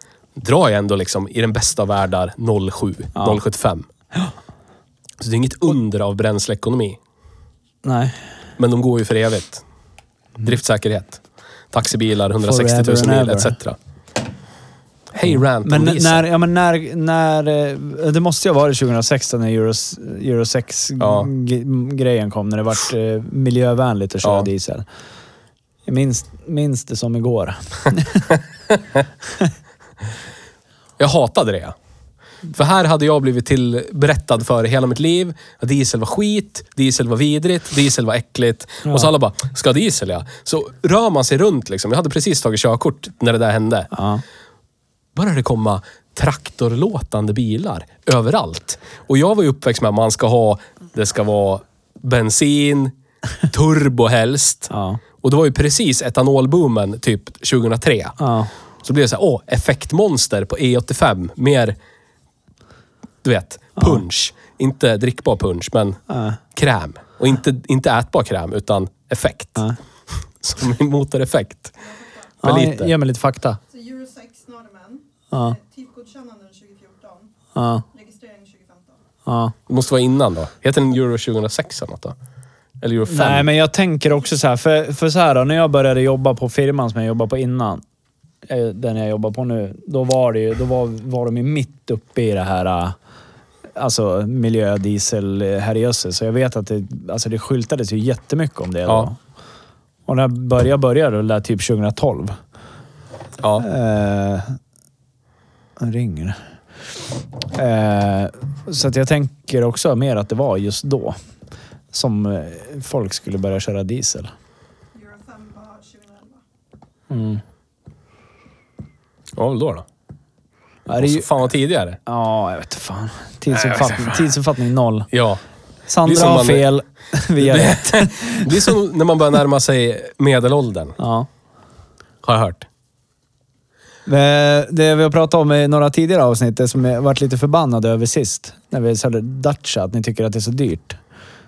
drar jag ändå liksom i den bästa av världar 07, 075. Så det är inget under av bränsleekonomi. Nej. Men de går ju för evigt. Driftsäkerhet. Taxibilar, 160 000 Mm. Forever and mil ever. Mm. etc. Hej rant om Men diesel. när, ja, men när, när, eh, det måste ju ha varit 2016 när Euro, Euro 6-grejen Ja. kom, när det vart eh, miljövänligt att köra Ja. diesel. Jag minns, minns det som igår. Jag hatade det. För här hade jag blivit tillberättad för i hela mitt liv att diesel var skit, diesel var vidrigt, diesel var äckligt. Och så alla bara, ska diesel ja. Så rör man sig runt liksom. Jag hade precis tagit körkort när det där hände. Ja. Började det komma traktorlåtande bilar överallt. Och jag var ju uppväxt med att man ska ha, det ska vara bensin, turbo helst. Ja. Och det var ju precis etanolboomen typ 2003. Ja. Så blev det så här, åh, effektmonster på E85. Mer, du vet, punch. Inte drickbar punch, men kräm. Och inte, inte ätbar kräm, utan effekt. Som en motoreffekt. För Ja, lite. Ge mig lite fakta. Så Euro eh, 6-normen, Ja. typgodkännanden 2014, Ja. registrering 2015. Ja. Det måste vara innan då. Heter den Euro 2006 eller något då? Eller Euro 5? Nej, men jag tänker också så här. För, för så här då, när jag började jobba på firman som jag jobbade på innan, eh, den jag jobbar på nu, då var, det ju, då var, var de ju mitt uppe i det här eh, alltså miljö, diesel, eh, herrejösses. Så jag vet att det, alltså, det skyltades ju jättemycket om det då. Ja. Och när jag började, började då, lät typ 2012. Ja. Eh, han ringer. Eh, så att jag tänker också mer att det var just då som eh, folk skulle börja köra diesel. Euro 5 var 2011. Ja, väl då då. Ja, det är ju, Fan vad tidigare. ja, jag vet inte fan. Tidsuppfattning, tidsuppfattning noll. Ja. Det är Sandra som har man- fel. Vi gör rätt. Det är som när man börjar närma sig medelåldern, Ja. har jag hört. Eh, Det vi har pratat om i några tidigare avsnitt, det som jag varit lite förbannad över sist, när vi sålde Dacia, att ni tycker att det är så dyrt.